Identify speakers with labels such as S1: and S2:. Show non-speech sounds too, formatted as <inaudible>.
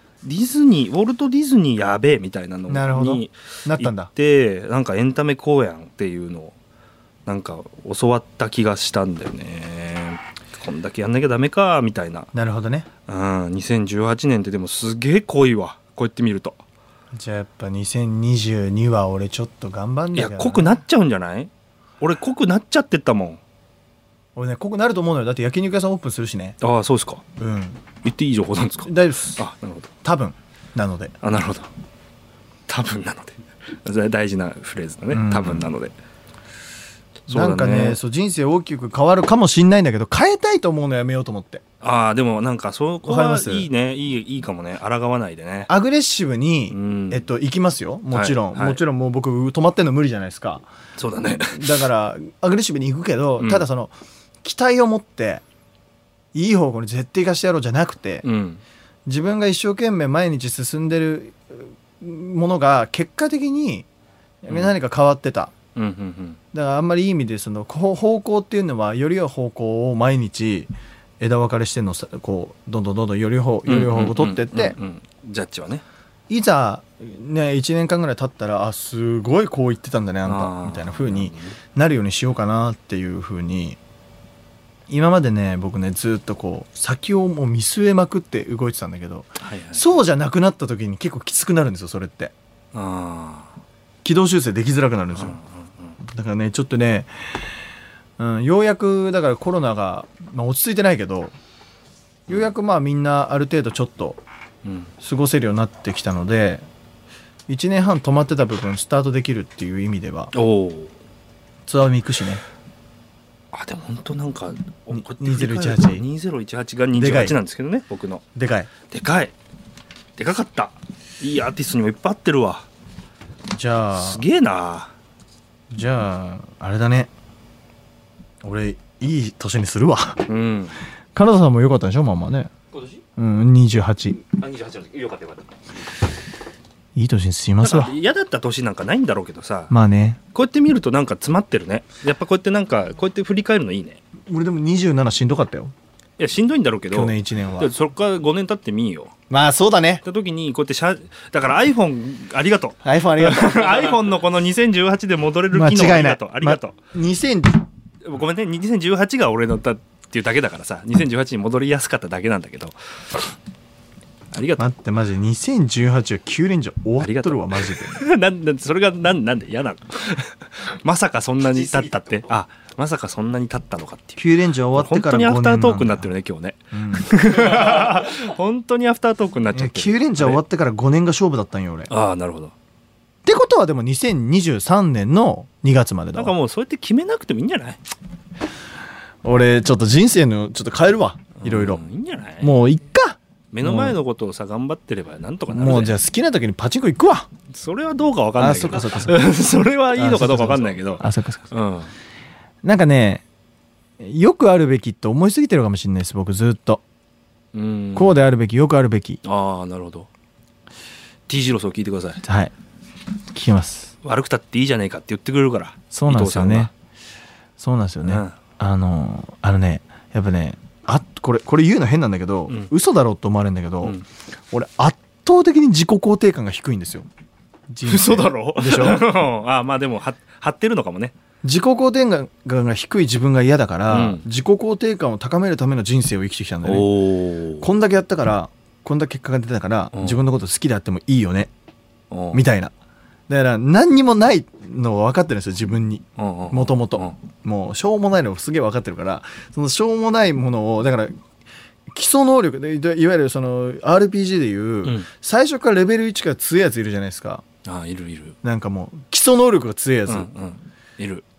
S1: ディズニーウォルト・ディズニーやべえみたいなのに
S2: なるほどなったん
S1: 行
S2: だ
S1: ってなんかエンタメ公演っていうのをなんか教わった気がしたんだよねこんだけやんなきゃダメかみたいな、
S2: なるほどね
S1: うん、2018年ってでもすげえ濃いわこうやって見ると
S2: じゃあやっぱ2022は俺ちょっと頑張ん
S1: い
S2: なきゃ
S1: や濃くなっちゃうんじゃない俺濃くなっちゃってったもん
S2: 俺ね濃くなると思うのよだって焼肉屋さんオープンするしね
S1: ああそうですか
S2: うん
S1: 言っていい情報なんですか
S2: 大丈夫です
S1: あなるほど
S2: 多分なので
S1: あなるほど多分なので <laughs> それ大事なフレーズだね、
S2: うん
S1: 多分なのでそう
S2: な
S1: だ
S2: んかねそう人生大きく変わるかもしんないんだけど変えたいと思うのやめようと思って
S1: ああでもなんかそこ
S2: わかりま
S1: は
S2: す
S1: いいねいいいいかもね抗わないでね
S2: アグレッシブに、
S1: うん
S2: えっと、行きますよもちろん、
S1: はいはい
S2: もちろんもう僕止まってんの無理じゃないですか
S1: そうだね
S2: だからアグレッシブに行くけど、
S1: うん
S2: ただその期待を持っていい方向に絶対行かしてやろうじゃなくて、
S1: うん
S2: 自分が一生懸命毎日進んでるうんものが結果的に
S1: うん
S2: 何か変わってた、
S1: うんうんうん
S2: だからあんまりいい意味でそのこう方向っていうのはより良い方向を毎日枝分かれしてんのさこうどんどんどんどんより良い方より良い方向を取ってって、
S1: うんうんうんうんジャッジはね
S2: いざね、1年間ぐらい経ったらあすごいこう言ってたんだねあん
S1: あー
S2: たみたいな風になるようにしようかなっていう風に今までね僕ねずっとこう先をもう見据えまくって動いてたんだけど
S1: はいはい
S2: そうじゃなくなった時に結構きつくなるんですよそれって
S1: あ
S2: 軌道修正できづらくなるんです
S1: ー
S2: よ
S1: うん
S2: だからねちょっとね、うん、ようやくだからコロナが、まあ、落ち着いてないけどようやくまあみんなある程度ちょっと
S1: うんうん
S2: 過ごせるようになってきたので1年半止まってた部分スタートできるっていう意味では
S1: うんおお
S2: ツアーも行くしね
S1: あでも本当なんか
S2: に
S1: こうやって振り返ると2018が
S2: でかい
S1: 28なんですけどね僕の
S2: でかい
S1: でかいでかかったいいアーティストにもいっぱい合ってるわ
S2: じゃあ
S1: すげえな
S2: じゃああれだね俺いい年にするわ
S1: うん
S2: 金田さんも良かったでしょまあまあね
S3: 今年
S2: うん28
S3: あ、28の時。よかったよかった。
S2: いい年にすいま
S1: なん
S2: す
S1: か
S2: わ
S1: 嫌だった年なんかないんだろうけどさ
S2: まあね
S1: こうやって見るとなんか詰まってるねやっぱこうやってなんかこうやって振り返るのいいね
S2: 俺でも27しんどかったよ
S1: いやしんどいんだろうけど
S2: 去年1年は
S1: でそこから5年経ってみいよ
S2: まあそうだね
S1: った時にこうやってしゃだから iPhone ありがとう <laughs>
S2: iPhone ありがと
S1: iPhone のこの2018で
S2: <laughs>
S1: 戻れる
S2: う間
S1: 機能あ
S2: 違い
S1: り
S2: な
S1: が
S2: い
S1: とうありがとう、
S2: ま2000
S1: ごめんね2018が俺のだっていうだけだからさ2018に戻りやすかっただけなんだけどありがと
S2: 待ってマジで2018は9連勝終わっとるわ
S1: あ
S2: マジで
S1: う <laughs> なんなんそれがなんなんで嫌なの <laughs> まさかそんなに経ったってあまさかそんなに経ったのかっていう
S2: 9連勝終わって
S1: <laughs> 本
S2: から
S1: 当にアフタートークになって
S2: る、
S1: るね今日ね
S2: うん、
S1: 本当にアフタートークになっちゃって
S2: 9連チャー終わってから5年が勝負だったんよ俺っ
S1: ああなるほど
S2: てことはでも2023年の2月までだ
S1: なん
S2: わ
S1: かもうそうやって決めなくてもいいんじゃない
S2: 俺ちょっと人生のちょっと変えるわいろいろ
S1: うんいいんじゃない
S2: もういっか
S1: 目の前のことをさ頑張ってればなんとかなるぜ
S2: もうじゃあ好きな時にパチンコ行くわ
S1: それはどうかわかんないけど
S2: あそっかそ
S1: <laughs> それはいいのかどうかわかんないけど
S2: あそうかそうか
S1: うん
S2: なんかねよくあるべきって思いすぎてるかもしれないです僕ずっと
S1: うん
S2: こうであるべきよくあるべき
S1: ああなるほど T 字路を聞いてください
S2: はい聞きます
S1: 悪くたっていいじゃねえかって言ってくれるから
S2: そうなんですよねそうなんです
S1: 伊
S2: よ
S1: 藤
S2: ね、
S1: さんが
S2: あのあのねやっぱねあこれこれ言うの変なんだけど、
S1: うん
S2: 嘘だろうと思われるんだけど、
S1: うん
S2: 俺圧倒的に自己肯定感が低いんですよ人生
S1: 嘘だろ
S2: でしょ
S1: ょ <laughs> ああまあでもは張ってるのかもね
S2: 自己肯定感が低い自分が嫌だから、
S1: うん
S2: 自己肯定感を高めるための人生を生きてきたんだよね
S1: お
S2: こんだけやったからこんだけ結果が出たから、
S1: うん
S2: 自分のこと好きであってもいいよね
S1: お
S2: みたいなだから何にもないのは分かってるんですよ自分にも
S1: も
S2: ともともうしょうもないのすげえ分かってるからそのしょうもないものをだから基礎能力でいわゆるその RPG でいう、
S1: うん
S2: 最初からレベル1から強いやついるじゃないですか
S1: ああいるいる
S2: なんかもう基礎能力が強いや
S1: う
S2: つ、
S1: んうんいる